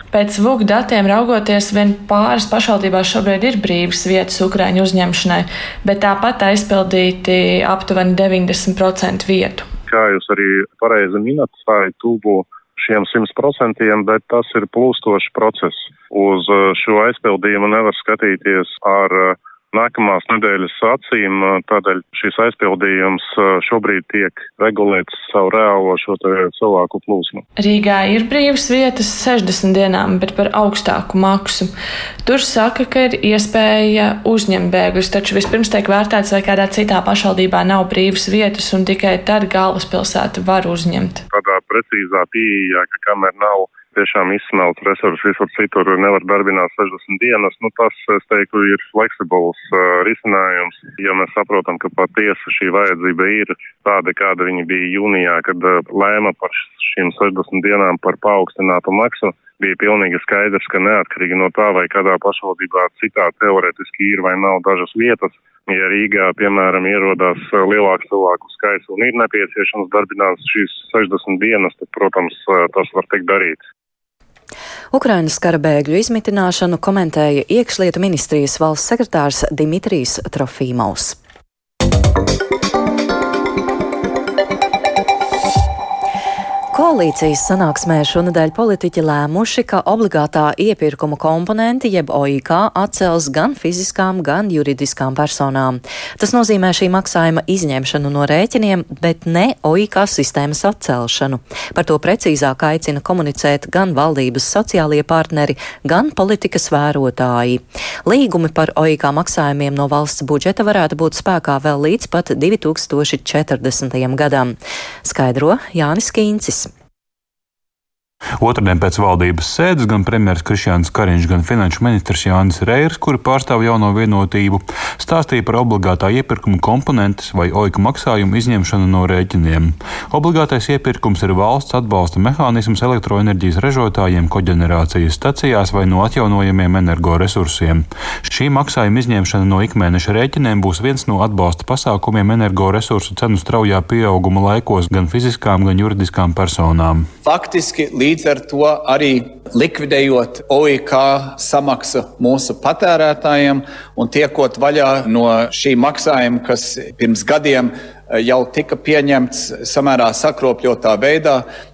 Pēc VUK datiem raugoties, vien pāris pašvaldībās šobrīd ir brīvas vietas Ukraiņu uzņemšanai, bet tāpat aizpildīti aptuveni 90% vietu. Kā jūs arī pareizi minat, tā ir tuvu šiem 100%, bet tas ir plūstošs process. Uz šo aizpildījumu nevar skatīties ar uh, nākamās nedēļas acīm, tādēļ šis aizpildījums šobrīd tiek regulēts savu reālo šo cilvēku plūsmu. Rīgā ir brīvas vietas 60 dienām, bet par augstāku maksu. Tur saka, ka ir iespēja uzņemt bēgļus, taču vispirms tiek vērtēts, vai kādā citā pašvaldībā nav brīvas vietas, un tikai tad galvaspilsēta var uzņemt. Tādā precīzā pieejā, ka kamēr nav tiešām izsmelt resursus visur citur, nevar darbināt 60 dienas. Nu, tas, es teiktu, ir fleksibls uh, risinājums, ja mēs saprotam, ka patiesi šī vajadzība ir tāda, kāda viņa bija jūnijā, kad uh, lēma par šīm 60 dienām par paaugstinātu maksu. Bija pilnīgi skaidrs, ka neatkarīgi no tā, vai kādā pašvaldībā citā teoretiski ir vai nav dažas vietas, ja Rīgā, piemēram, ierodās lielāks cilvēku skaits un ir nepieciešams darbināt šīs 60 dienas, tad, protams, tas var tikt darīts. Ukrainas kara bēgļu izmitināšanu komentēja iekšlietu ministrijas valsts sekretārs Dimitrijs Trofīmovs. Koalīcijas sanāksmē šonadēļ politiķi lēmuši, ka obligātā iepirkuma komponenti jeb OIK atcels gan fiziskām, gan juridiskām personām. Tas nozīmē šī maksājuma izņemšanu no rēķiniem, bet ne OIK sistēmas atcelšanu. Par to precīzāk aicina komunicēt gan valdības sociālie partneri, gan politikas vērotāji. Līgumi par OIK maksājumiem no valsts budžeta varētu būt spēkā vēl līdz pat 2040. gadam. Skaidro Jānis Kīncis. Otradien pēc valdības sēdes gan premjerministrs Krišjāns Kariņš, gan finanšu ministrs Jānis Reirs, kuri pārstāv jauno vienotību, stāstīja par obligātā iepirkuma komponentes vai oika maksājumu izņemšanu no rēķiniem. Obligātais iepirkums ir valsts atbalsta mehānisms elektroenerģijas ražotājiem koģenerācijas stacijās vai no atjaunojamiem energoresursiem. Šī maksājuma izņemšana no ikmēneša rēķiniem būs viens no atbalsta pasākumiem energoresursu cenu straujā pieauguma laikos gan fiziskām, gan juridiskām personām. Faktiski līdz ar to arī likvidējot OIK samaksu mūsu patērētājiem un tiekot vaļā no šī maksājuma, kas pirms gadiem jau tika pieņemts samērā sakropļotā veidā,